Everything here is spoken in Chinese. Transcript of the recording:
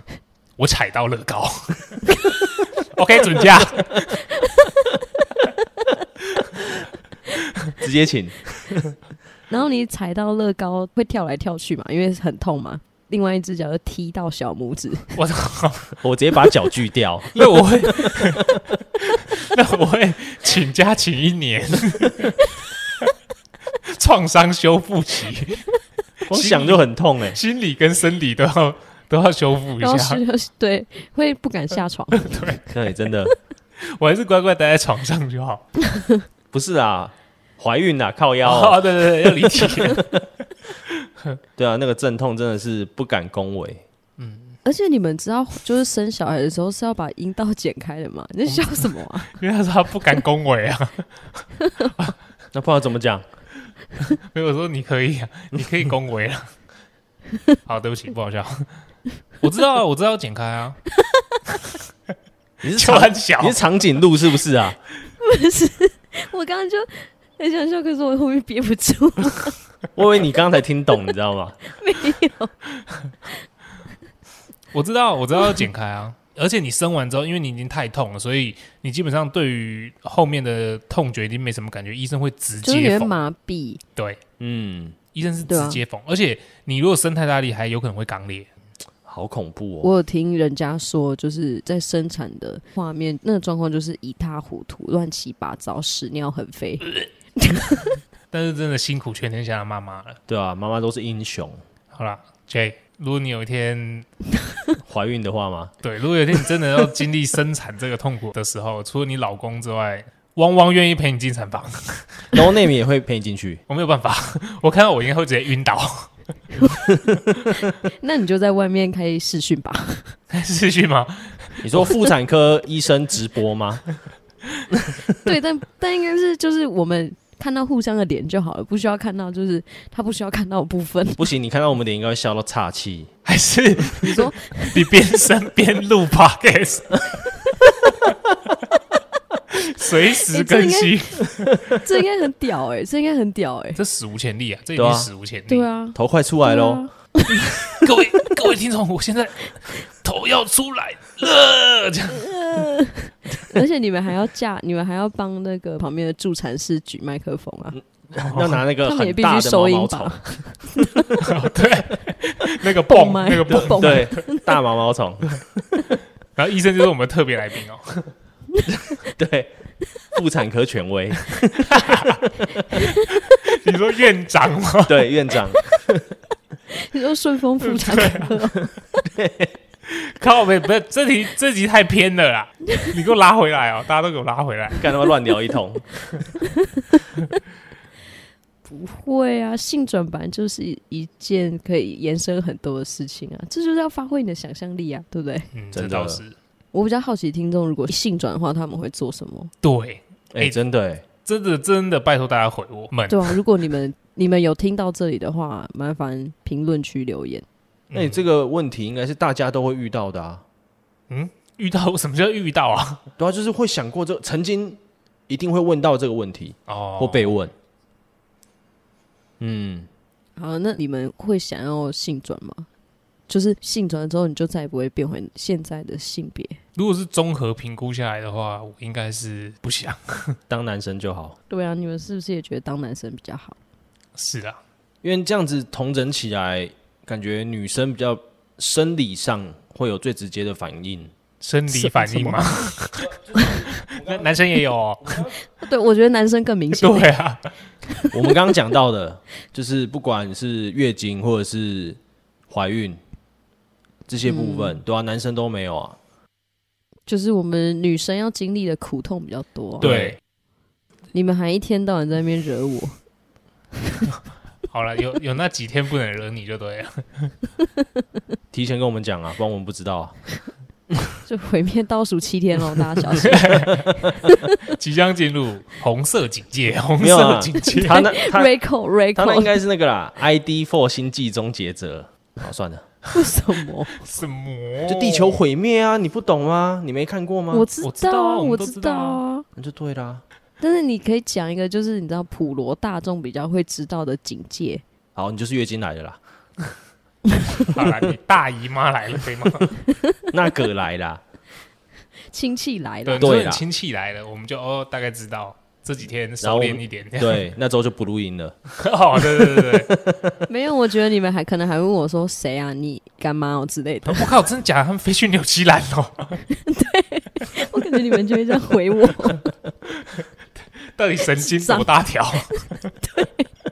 我踩到乐高。OK，准假。直接请。然后你踩到乐高会跳来跳去嘛，因为很痛嘛。另外一只脚就踢到小拇 指，我操！我直接把脚锯掉， 那我会，那我会请假请一年， 创伤修复期，光想就很痛哎、心理跟生理都要都要修复一然后下。是对，会不敢 下床。对，真的我还是乖乖待在床上就好。不是啊，怀孕啊，靠腰、啊，哦，对对对，要离题。对啊，那个阵痛真的是不敢恭维。而且你们知道，就是生小孩的时候是要把阴道剪开的嘛？你在笑什么 啊？因为他说他不敢恭维啊，那不知道怎么讲，没有说你可以啊，你可以恭维啊。好，对不起，不好笑。我知道啊，我知道要剪开啊，你就是长很小你是长颈鹿是不是啊？我刚刚就很想笑，可是我后面憋不住。我以为你刚才听懂，你知道吗？我知道，我知道要剪开啊。 而且你生完之后，因为你已经太痛了，所以你基本上对于后面的痛觉已经没什么感觉，医生会直就是你接会缝。麻痹，对，嗯，医生是对啊直接缝，而且你如果生太大力，还有可能会肛裂。好恐怖哦。我有听人家说，就是在生产的画面，嗯那个状况就是一塌糊涂、乱七八糟、屎尿横飞。但是真的辛苦全天下的妈妈了。对啊，妈妈都是英雄。好啦 j 如果你有一天怀孕的话吗？对，如果有一天你真的要经历生产这个痛苦的时候，除了你老公之外，汪汪愿意陪你进产房，然后 name 也会陪你进去。我没有办法， 我看到我应该会直接晕倒。 那你就在外面开视讯吧。 是去吗？你说妇产科医生直播吗？对，但但应该是就是我们看到互相的脸就好了，不需要看到就是他不需要看到的部 分。不行，你看到我们脸应该会笑到岔气。还是你说你边生边录 podcast，随哎时更新，这应该很屌哎、这应该很屌哎、这史无前例啊！这已对啊经史无前例。对啊， 头快出来喽！对啊各位各位听众，我现在头要出来了，这样而且你们还要架，你们还要帮那个旁边的助产士举麦克风啊， 要拿嗯那个他们很也必大须的收毛音毛虫，吧？哦对，那个 蹦蹦麦那个蹦，蹦 对， 大毛毛 虫，然后医生就是我们的特别来宾哦。对，妇产科权 威，你说院长吗？对，院长，你说顺丰妇产科，靠北，不是这题这题太偏了啦！你给我拉回来哦，大家都给我拉回来。干他妈乱聊一通，不会啊，性转本来就是一一件可以延伸很多的事情啊，这就是要发挥你的想象力啊，对不对？嗯，这真的倒是我比较好奇，听众如果性转的话，他们会做什么？对， 哎、哎真的、欸，真的真的拜托大家回我们。对啊，如果你们你们有听到这里的话，麻烦评论区留言。那、你这个问题应该是大家都会遇到的啊，遇到什么叫遇到啊？对啊，就是会想过这曾经一定会问到这个问题哦或被问，嗯，好，那你们会想要性转吗？就是性转了之后，你就再也不会变回现在的性别。如果是综合评估下来的话，我应该是不 想。当男生就好，对啊，你们是不是也觉得当男生比较好？是啊，因为这样子同整起来，感觉女生比较生理上会有最直接的反应，生理反应嘛。啊那 男生也有、哦， 对，我觉得男生更明显。对啊，我们刚刚讲到的，就是不管是月经或者是怀孕这些部分，嗯对啊，男生都没有啊。就是我们女生要经历的苦痛比较多、啊对，你们还一天到晚在那边惹我，好了，有有那几天不能惹你就对了。 提前跟我们讲啊，不然我们不知道、 啊。就毁灭倒数七天喽，大家小心。即将进入红色警戒，红没有色啊警戒。他那他 r i c o r i c 他那应 o 该是那个啦，ID Four 星际终结者。好，算了，为什么？什么？就地球毁灭啊，你不懂吗？你没看过吗？我知我知道道啊，啊我们我都知知道道啊啊。那就对啦。但是你可以讲一个，就是你知道普罗大众比较会知道的警戒，好，你就是月经来的啦， 好了，你大姨妈来了可以吗？那个来 啦，亲戚来对，了，就是 对你啦亲戚来了，我们就哦大概知道这几天然后收我敛们一点。对，那周就不录音了。 哦，对对对对对，没有？我觉得你们还可能还问我说谁啊，你干妈哦之 类的，我靠，真的假的？他们飞去纽西兰哦？我感觉你们就会这样回我。 到底神经多大 条？